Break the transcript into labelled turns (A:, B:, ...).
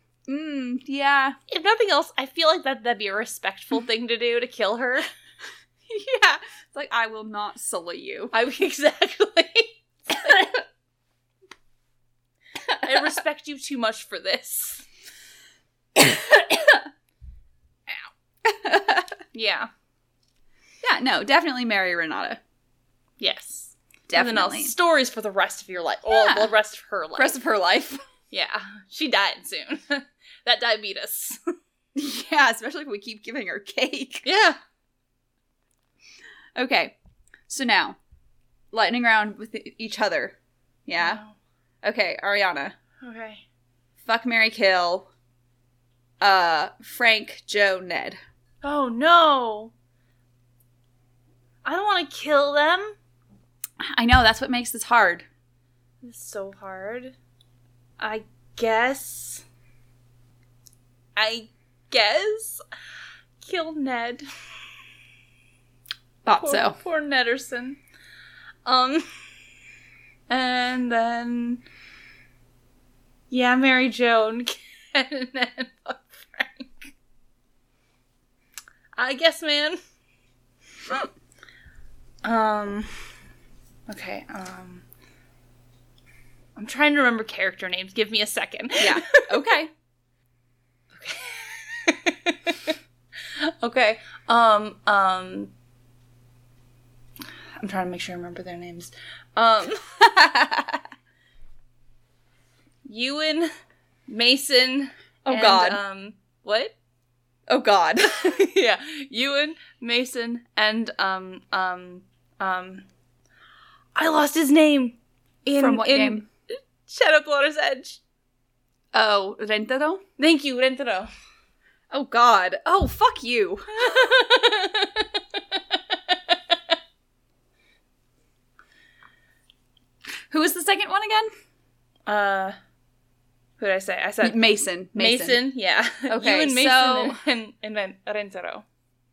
A: Mm, yeah.
B: If nothing else, I feel like that, that'd be a respectful thing to do to kill her.
A: Yeah. It's like, I will not sully you.
B: I exactly. I respect you too much for this.
A: yeah,
B: Yeah.
A: no, definitely marry Renata.
B: Yes. And then I'll
A: Definitely.
B: stories for the rest of your life.
A: Yeah.
B: Or the rest of her life.
A: Rest of her life.
B: yeah. She dying soon. that diabetes.
A: yeah, especially if we keep giving her cake.
B: Yeah.
A: Okay. So now, lightning round with e- each other. Yeah. Okay, Ariana.
B: Oh, Okay.
A: Fuck Mary Kill. Uh Frank, Joe, Ned.
B: Oh no. I don't want to kill them.
A: I know that's what makes this hard.
B: It's so hard. I guess. I guess. Kill Ned.
A: Thought
B: Poor,
A: so.
B: poor Nederson. Um. And then. Yeah, Mary Joan. And then fuck Frank. I guess, man. um. Okay, um. I'm trying to remember character names. Give me a second.
A: Yeah. Okay.
B: okay. Um. Um. I'm trying to make sure I remember their names. Um. Ewan, Mason.
A: Oh,
B: and,
A: God.
B: Um. What?
A: oh god.
B: yeah. Ewan, Mason, and um. Um. Um. I lost his name. In,
A: From what
B: in
A: game?
B: Shadow Blotter's Edge.
A: Oh, Rentero?
B: Thank you, Rentaro.
A: Oh god. Oh fuck you. Who was the second one again?
B: uh. Who did I say? I said
A: Mason.
B: Mason. yeah.
A: Okay,
B: you and Mason
A: so-
B: and, and then Rentaro.